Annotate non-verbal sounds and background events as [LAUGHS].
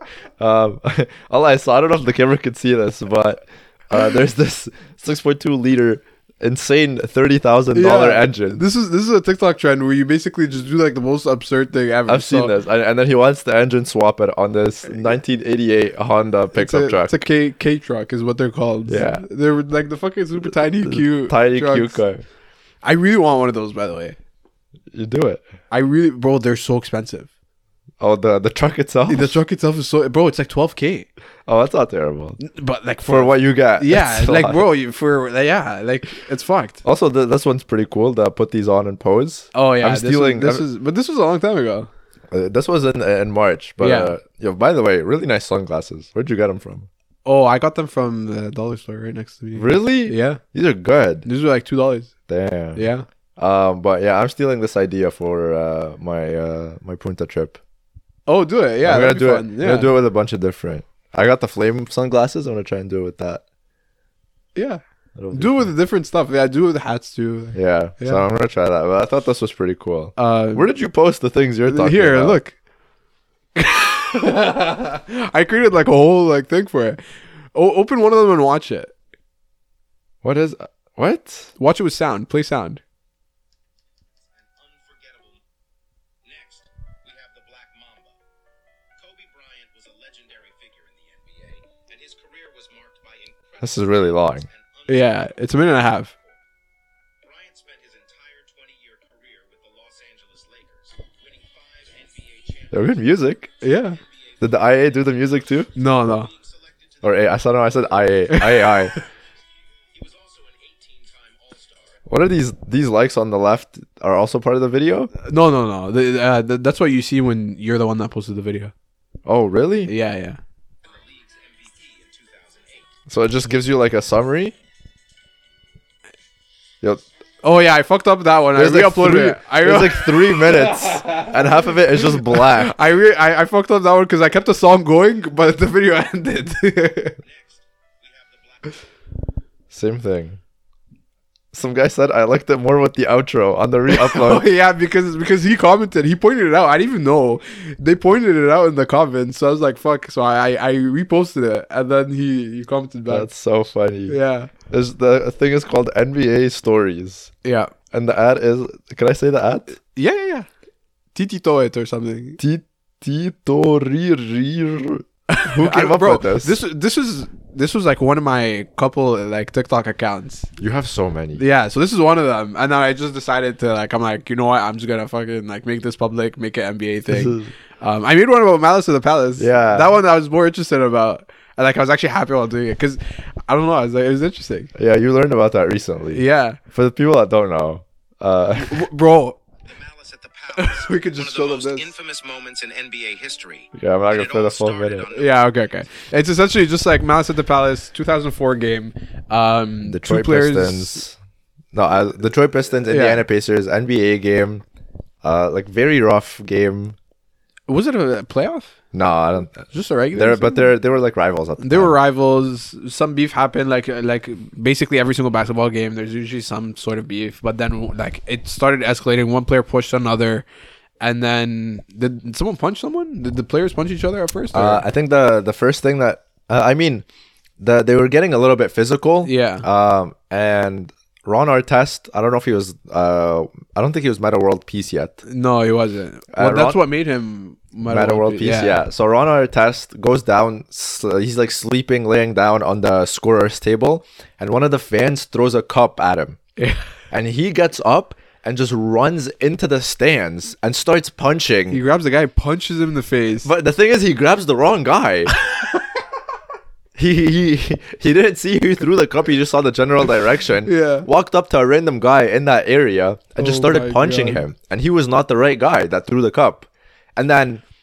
Um, [LAUGHS] all I saw, I don't know if the camera could see this, but uh, there's this 6.2 liter insane $30,000 Yeah. engine. This is this is a TikTok trend where you basically just do like the most absurd thing ever. I've seen So, this. And, and then he wants the engine swap it on this [LAUGHS] 1988 Honda It's pickup a, truck. it's a K K truck is what they're called. Yeah. they're like the fucking super tiny cute Tiny cute trucks. car. I really want one of those, by the way. You do it. I really, bro, they're so expensive. Oh, the the truck itself. The truck itself is so, bro, it's like twelve k. Oh, that's not terrible But like for what [LAUGHS] you got. yeah, it's a like lot. bro, you, for yeah, like it's fucked. Also, th- this one's pretty cool. That I put these on and pose. Oh yeah, I'm this stealing- Was, this I'm- is, but this was a long time ago. Uh, this was in in March, but Yeah. uh, yeah. By the way, really nice sunglasses. Where'd you get them from? Oh, I got them from the dollar store right next to me. Really? Yeah, These are good. these were like two dollars. Damn. Yeah. Um, but yeah, I'm stealing this idea for uh, my uh, my Punta trip. Oh, do it. Yeah, I'm gonna that'd be do it. fun. I'm Yeah, gonna do it with a bunch of different. I got the flame sunglasses. I'm gonna try and do it with that. yeah. It'll be Do it with different stuff. Yeah, do it with hats too. fun. Yeah, So Yeah. I'm gonna try that. But I thought this was pretty cool. Uh, Where did you post the things you're talking here, about? look. [LAUGHS] I created like a whole like thing for it. O- open one of them and watch it. What is what? Watch it with sound. Play sound. unforgettable. Next, we have the Black Mamba. Kobe Bryant was a legendary figure in the NBA, and his career was marked by incredible. This is really long. and Yeah, it's a minute and a half. Bryant spent his entire 20-year career with the Los Angeles Lakers, winning five NBA championships. They were good music. Yeah. Did the IA do the music too? No, no. Being selected to [LAUGHS] the Or A- I don't know. I said IA. AI. What are these these likes on the left are also part of the video? No, no, no. The, uh, th that's what you see when you're the one that posted the video. Oh, really? Yeah, yeah. the league's MVP in 2008. So it just gives you like a summary. Yo, Oh yeah, I fucked up that one. there's I like re-uploaded three, it. I, re- there's like three minutes, and half of it is just black. [LAUGHS] I, re- I I fucked up that one because I kept the song going, but the video [LAUGHS] ended. [LAUGHS] Next, we have the black. Same thing. Some guy said I liked it more with the outro on the [LAUGHS] oh re-upload. yeah, because because he commented, he pointed it out. I didn't even know they pointed it out in the comments. So I was like, fuck. So I I, I reposted it, and then he he commented back. That's so funny. yeah, There's the thing is called NBA Stories, yeah, and the ad is. Can I say the ad? yeah, yeah, yeah. Titi Toit or something. Ti- Titorir. Who [LAUGHS] I- came up bro, with this? This this was this was like one of my couple like TikTok accounts. You have so many. Yeah, so this is one of them, and then I just decided to like I'm like you know what I'm just gonna fucking like make this public, make an NBA thing. is- um, I made one about Malice of the Palace. Yeah. that one I was more interested about, and like I was actually happy while doing it because I don't know, I was like it was interesting. Yeah, you learned about that recently. Yeah, For the people that don't know, uh, [LAUGHS] W- bro. [LAUGHS] The malice at the palace. We could [LAUGHS] just one show of the them this. most infamous moments in NBA history. yeah, I'm not And gonna it play all the full started minute. on Yeah, okay, okay. It's essentially just like Malice at the Palace, 2004 game. Um, Detroit two players, Pistons. No, uh, Detroit Pistons, Indiana Pacers, NBA game. Uh, like very rough game. Was it a playoff? No, I don't. Just a regular? They're, season? but they're they were like rivals at the They time. were rivals. Some beef happened. Like like basically every single basketball game, there's usually some sort of beef. But then like it started escalating. One player pushed another, and then did someone punch someone? Did the players punch each other at first? or- Uh, I think the the first thing that uh, I mean, the they were getting a little bit physical. Yeah. Um, and Ron Artest, I don't know if he was. Uh, I don't think he was Meta World Peace yet. no, he wasn't. well, Ron- that's what made him Meta Meta World Pe- Peace, yeah. So Ron Artest goes down. Sl- he's like sleeping, laying down on the scorer's table, and one of the fans throws a cup at him, Yeah. and he gets up and just runs into the stands and starts punching. He grabs the guy, punches him in the face. but the thing is, he grabs the wrong [LAUGHS] guy. He, he he didn't see who threw the cup. He just saw the general direction. Yeah. Walked up to a random guy in that area and just Oh my started punching God. him. And he was not the right guy that threw the cup. And then